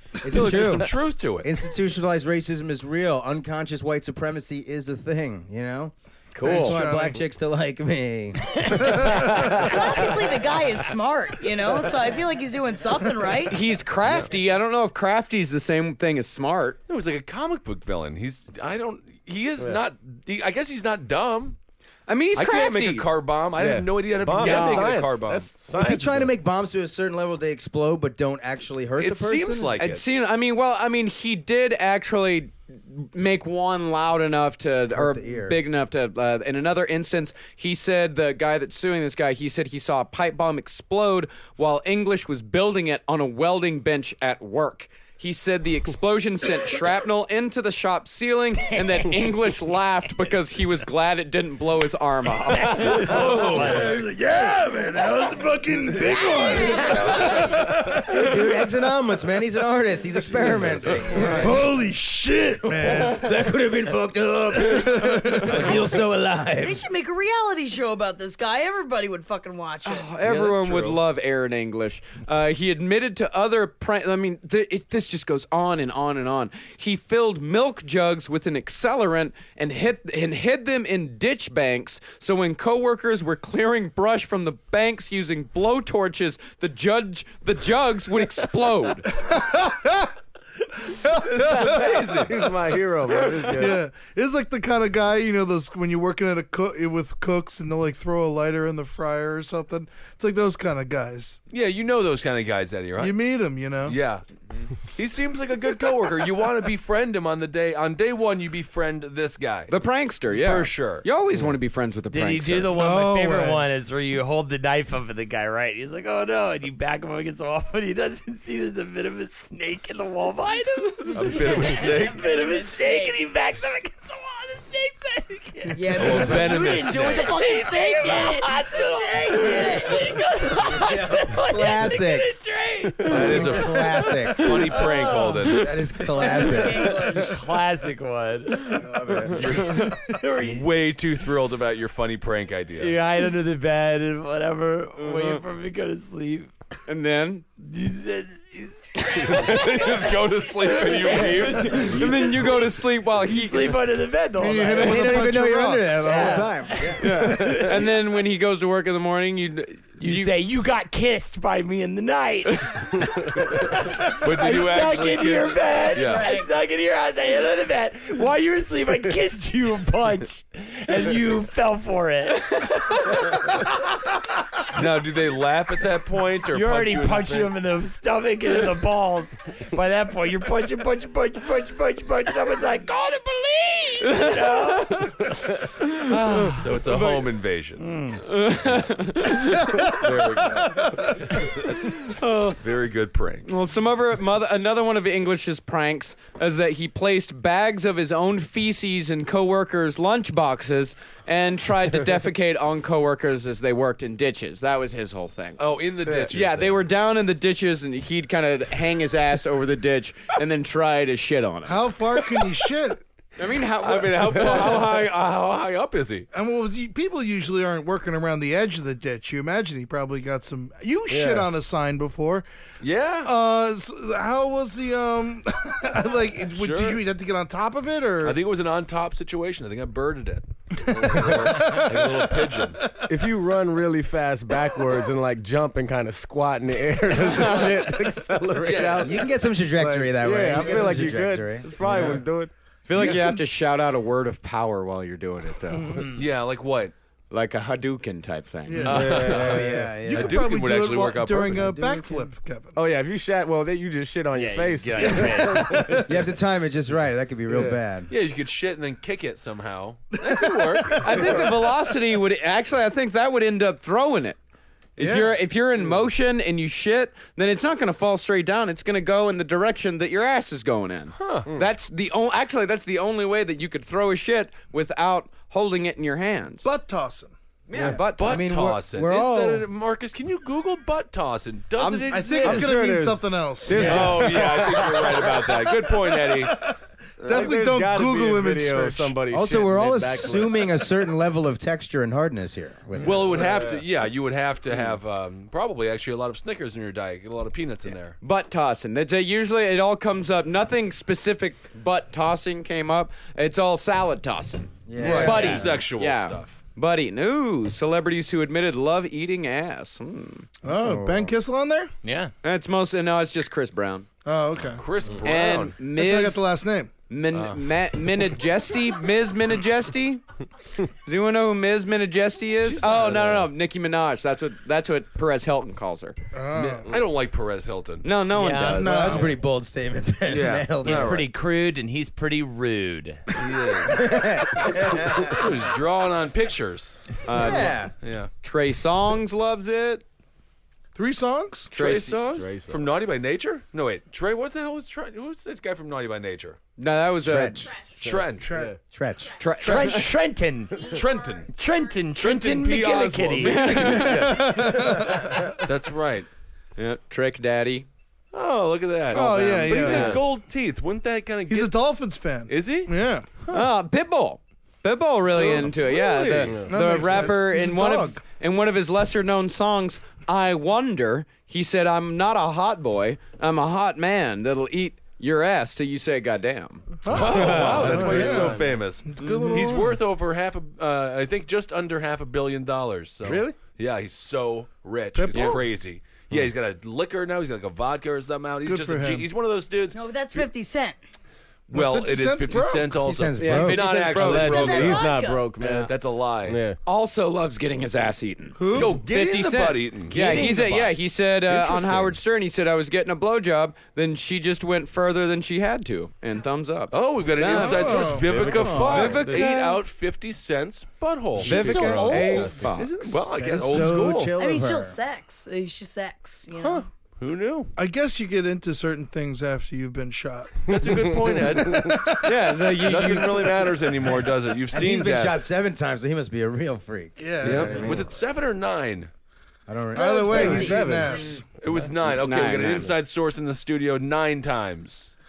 It's Feel like there's true. some truth to it. Institutionalized racism is real. Unconscious white supremacy is a thing. You know. Cool. I Thanks, just want Johnny. black chicks to like me. And obviously, the guy is smart, you know. So I feel like he's doing something right. He's crafty. I don't know if crafty's the same thing as smart. No, he's like a comic book villain. He's I don't. He is not. He, I guess he's not dumb. I mean, he's I crafty. can't make a car bomb. I have no idea how to Bomb. begin Yeah, making a science. car bomb. That's Is science. he trying to make bombs to a certain level they explode but don't actually hurt the it person? seems like It it. seemed. I mean, well, I mean, he did actually make one loud enough to or the ear. big enough to uh, in another instance he said the guy that's suing this guy he said he saw a pipe bomb explode while english was building it on a welding bench at work he said the explosion sent shrapnel into the shop ceiling and that english laughed because he was glad it didn't blow his arm off yeah, man, that was a fucking big one. Dude, eggs and omelets, man. He's an artist. He's experimenting. Holy shit, man. That could have been fucked up. I feel so They alive. should make a reality show about this guy. Everybody would fucking watch it. Oh, Everyone would love Aaron English. Uh, he admitted to other. Prank- I mean, th- it, this just goes on and on and on. He filled milk jugs with an accelerant and hid and hid them in ditch banks. So when coworkers were clearing brush from the banks using blowtorches, the judge the jugs would explode. He's my hero, man. This guy. Yeah, it's like the kind of guy you know those when you're working at a cook with cooks and they'll like throw a lighter in the fryer or something. It's like those kind of guys. yeah, you know those kind of guys, Eddie, right? You meet them, you know. Yeah. He seems like a good coworker. You want to befriend him on the day on day one. You befriend this guy. the prankster, yeah, For sure. You always want to be friends with the Did prankster. he do the one? No my favorite way. one is where you hold the knife up at the guy, right? He's like, "Oh no!" and you back him up against the wall, but he doesn't see there's a bit of a snake in the wall behind him. a bit of a snake. a bit of a snake, and he backs up against the wall. and The snake's like, Yeah, because you venomous didn't do it. The fucking snake did it. The snake did it. he goes to the hospital. Classic. Train. That is a Classic. funny prank, Holden. That is classic. English. Classic one. Oh, Where you Way too thrilled about your funny prank idea. you hide under the bed and whatever, Uh-huh. waiting for him to go to sleep. and then You, said- you just go to sleep and you leave. and then you go to sleep while he sleep under the bed the whole You night. hit him They with a don't even bunch know of you're under rocks. there the whole time. and then when he goes to work in the morning, you You, say you got kissed by me in the night. But I did you snuck actually into kiss your him? bed. Yeah. I snuck into your house. I hid under the bed. While you were asleep, I kissed you a bunch, and you fell for it. Now, do they laugh at that point or You're punch already you in the punching face? him in the stomach and in the balls. By that point, you're punching, punching, punching, punching, punching, punching. Someone's like, call the police. You know? So it's a home invasion. there we go. Very good prank. Well, some other mother, another one of English's pranks is that he placed bags of his own feces in coworkers' lunchboxes and tried to defecate on coworkers as they worked in ditches. That was his whole thing. Oh, in the ditches. yeah, they were down in the ditches, and he'd kind of hang his ass over the ditch and then try to shit on him. How far can you shit? I mean, how? I mean, how, how high? uh, How high up is he? I mean, well, you- people usually aren't working around the edge of the ditch. You imagine he probably got some. You shit on a sign before. Yeah. Uh, s how was the um? like, it- would- Sure. did you have to get on top of it or? I think it was an on top situation. I think I birded it. like a little pigeon. If you run really fast backwards and like jump and kind of squat in the air, does the shit accelerate out? You can get some trajectory that way. yeah, I You get feel some like you could. trajectory. That's probably what it's doing. I feel like you have to shout out a word of power while you're doing it, though. Mm. Yeah, like what? like a Hadouken type thing. Yeah. Oh, yeah, yeah. You could Hadouken probably would do actually it while, work out during a perfectly. backflip, Kevin. Oh yeah, if you shat, well, then you just shit on your face. Yeah, yeah, yeah. You have to time it just right. or That could be real bad. Yeah, you could shit and then kick it somehow. I think the velocity would actually. I think that would end up throwing it. If Yeah. you're if you're in motion and you shit, then it's not going to fall straight down. It's going to go in the direction that your ass is going in. Hmm. That's the only. Actually, that's the only way that you could throw a shit without holding it in your hands. Butt tossing. yeah, butt. Butt I mean, we're- tossing. we're Is all- that it? Marcus, can you Google butt tossing? Does it I exist? think it's sure going to mean there's- something else. oh, yeah, I think you're right about that. Good point, Eddie. Definitely There's don't gotta be Google a image video of search. somebody. Also, we're shitting all in backflip. assuming a certain level of texture and hardness here. with Well, it would have to, yeah, you would have to have um, probably actually a lot of Snickers in your diet, get a lot of peanuts in there. butt tossing. That's a, usually it all comes up. Nothing specific butt tossing came up. It's all salad tossing. Yeah. Right. buddy. Yeah. Sexual yeah. stuff. Buddy, no celebrities who admitted love eating ass. Hmm. Oh, Ben Kissel on there? yeah. That's most. No, it's just Chris Brown Oh, okay. Chris Brown. and That's how I got Ms. the Ah. last name. Min, Ma- Minajesti. Ms. Minajesti. Does anyone know who Ms. Minajesti is? Oh no, no, no, Nicki Minaj. That's what that's what Perez Hilton calls her. Mm. I don't like Perez Hilton. No, no one Yeah, does. Well, that's a pretty bold statement. Ben. Yeah. Nailed it. He's pretty crude and he's pretty rude. He was drawing on pictures. Yeah. Yeah. Trey Songs loves it. Three songs? Trey Tracy- Songz? From Naughty by Nature? No, wait. Trey, what the hell was Trey? Who's that guy from Naughty by Nature? No, that was a Tretch. Trent. Tre- Tretch. Tre- Trent, Trenton. Trenton. Trenton. Trenton P. McGillicuddy. That's right. Yeah, Trick Daddy. Oh, look at that. Oh, yeah, But he's yeah. got gold teeth. Wouldn't that kind of He's get... a Dolphins fan. Is he? yeah. Uh, Pitbull. Pitbull really into it. Yeah, Oh, really? the, That the makes rapper sense. He's in a one of dog. in one of his lesser known songs, "I Wonder," he said, "I'm not a hot boy. I'm a hot man that'll eat your ass till you say goddamn." Wow, Oh, that's why he's Oh, so yeah. famous. He's worth over half a, uh, I think just under half a billion dollars. So. Really? Yeah, he's so rich. Pitbull? It's crazy. Yeah, he's got a liquor now. He's got like a vodka or something out. He's Good just for a, him. He's one of those dudes. No, but that's 50 Cent. well, 50 it is Cent's 50 broke. Cent also. Cent's Yeah, broke. Fifty Not Cent's actually broke. broke. Isn't that He's not vodka? broke, man. That's a lie. Yeah. Also loves getting his ass eaten. Who? Yo, get 50 in the Cent. butt eating. Yeah, Get he in said. the Yeah, butt. he said uh, on Interesting. Howard Stern. He said I was getting a blowjob. Then she just went further than she had to, and thumbs up. Oh, we've got an Oh. inside source. Vivica, Fox Vivica. ate out 50 cents butthole. She's so old. A. Fox. Isn't it? Well, I guess That's old so school. chill I of mean, she'll her. sex. Uh, She's sex, you know. Who knew? I guess you get into certain things after you've been shot. That's a good point, Ed. yeah, the, you, you- Nothing really matters anymore, does it? You've And seen he's been death. shot seven times, so he must be a real freak. Yeah. Was it seven or nine? I don't remember. Either way, he's eating seven. ass. It was nine. Okay, we nine, got an nine. inside source in the studio nine times.